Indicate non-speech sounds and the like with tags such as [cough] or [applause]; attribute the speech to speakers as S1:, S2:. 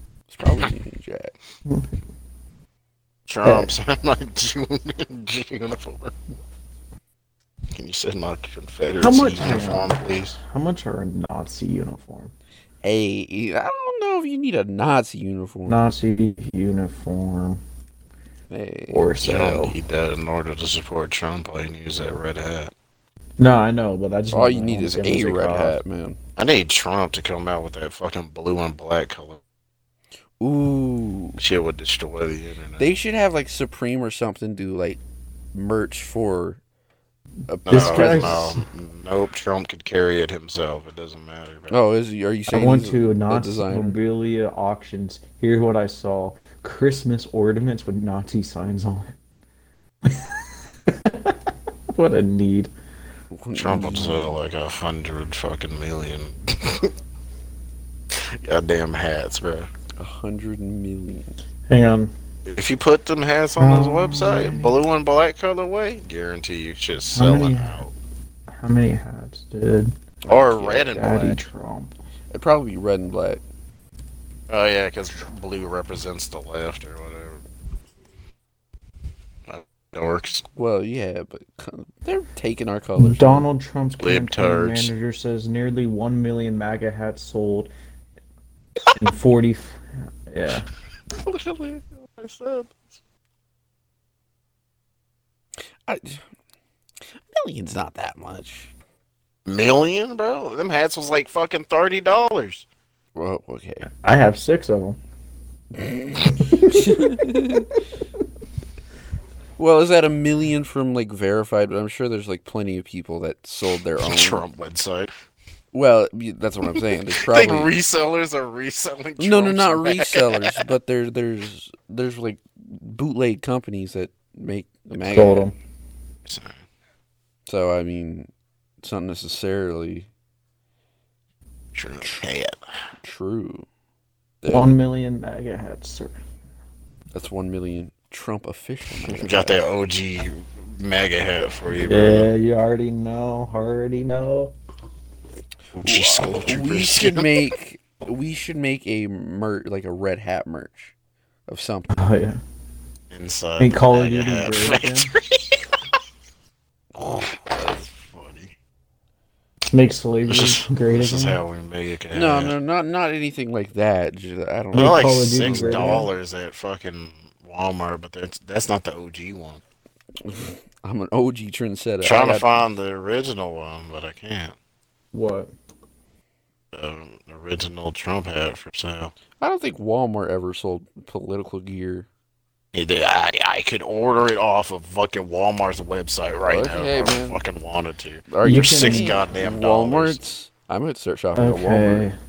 S1: It's probably a Union Jack.
S2: Trump signed my June uniform. Can you send my Confederate
S3: How much-
S2: uniform, please?
S3: how much are a Nazi uniform?
S1: Hey, I don't know if you need a Nazi uniform.
S3: Nazi uniform
S1: Hey.
S3: or
S2: You don't
S3: so.
S2: need that in order to support Trump. I need use that red hat.
S3: No, I know, but I just
S1: All
S3: want
S1: you
S3: my
S1: need
S3: own
S1: is a
S3: intrinsic
S1: red
S3: cost.
S1: hat, man.
S2: I need Trump to come out with that fucking blue and black color.
S1: Ooh.
S2: Shit would destroy the internet.
S1: They should have like Supreme or something do like merch for a
S2: No,
S3: This
S1: president.
S3: guy's-
S2: no, nope. Trump could carry it himself. It doesn't matter. But
S1: Oh, is are you
S3: I
S1: saying
S3: went
S1: he's a-
S3: to
S1: a
S3: Nazi
S1: designer?
S3: memorabilia auctions. Here's what I saw: Christmas ornaments with Nazi signs on. it. [laughs] what a need!
S2: Trump would sell like a hundred fucking million [laughs] goddamn hats, bro.
S1: A hundred million.
S3: Hang on,
S2: If you put them hats on his website, blue and black colorway, guarantee you shit's
S3: Um, How many-
S2: selling out.
S3: how many hats did
S2: Or red and
S3: Daddy
S2: black.
S3: Trump?
S1: It'd probably be red and black.
S2: Oh yeah, because blue represents the left or whatever. That works. [laughs]
S1: Well, yeah, but c- they're taking our colors.
S3: Donald Trump's campaign
S2: Lib tards.
S3: manager says nearly one million MAGA hats sold. In forty, yeah.
S2: Literally, what I said.
S1: I, millions not that much.
S2: Million, bro. Them hats was like fucking thirty dollars.
S1: Well, okay.
S3: I have six of them.
S1: Well, is that a million from like verified? But I'm sure there's like plenty of people that sold their own.
S2: [laughs] Trump website.
S1: Well, y- that's what I'm saying.
S2: [laughs]
S1: There's
S2: Think
S1: probably
S2: resellers are reselling.
S1: no, no,
S2: Trump's
S1: not
S2: back.
S1: resellers, but there, there's, there's like bootleg companies that make the magazine.
S3: Sold them.
S2: Sorry.
S1: So I mean, it's not necessarily
S2: Trump hat.
S1: true. There-
S3: One million MAGA hats. sir.
S1: That's one million Trump
S2: [laughs]
S1: official.
S2: We Got that OG MAGA hat for you, bro.
S3: Yeah, you already know. Already know.
S2: OG
S1: Wow.
S2: Stormtrooper
S1: We
S2: skin. [laughs]
S1: should make we should make a merch like a red hat merch of something.
S3: Oh yeah.
S2: inside.
S3: And
S2: the
S3: Call of
S2: MAGA
S3: Duty
S2: hat
S3: Gray again?
S2: factory. [laughs] Oh, That's funny.
S3: Make slavery
S2: This is,
S3: great
S2: this is
S3: again.
S2: how we make it.
S1: No, no, not not anything like that. Ju- I don't
S2: They're
S1: know.
S3: Well-
S2: like
S3: Call of Duty
S2: six
S3: Gray again?
S2: dollars at fucking Walmart, but that's that's not the OG one.
S1: I'm an OG trendsetter. I
S2: Trying to
S1: got-
S2: find the original one, but I can't.
S3: What?
S2: Um, original Trump hat for sale.
S1: I don't think Walmart ever sold political gear.
S2: Yeah, they- I, I could order it off of fucking Walmart's website right now
S1: Okay,
S2: if I
S1: man.
S2: fucking wanted to. [laughs]
S1: Are
S3: You
S2: For
S3: can-
S2: six
S3: Hey,
S2: goddamn dollars.
S1: Walmart's I might start shopping at Walmart.
S3: Okay.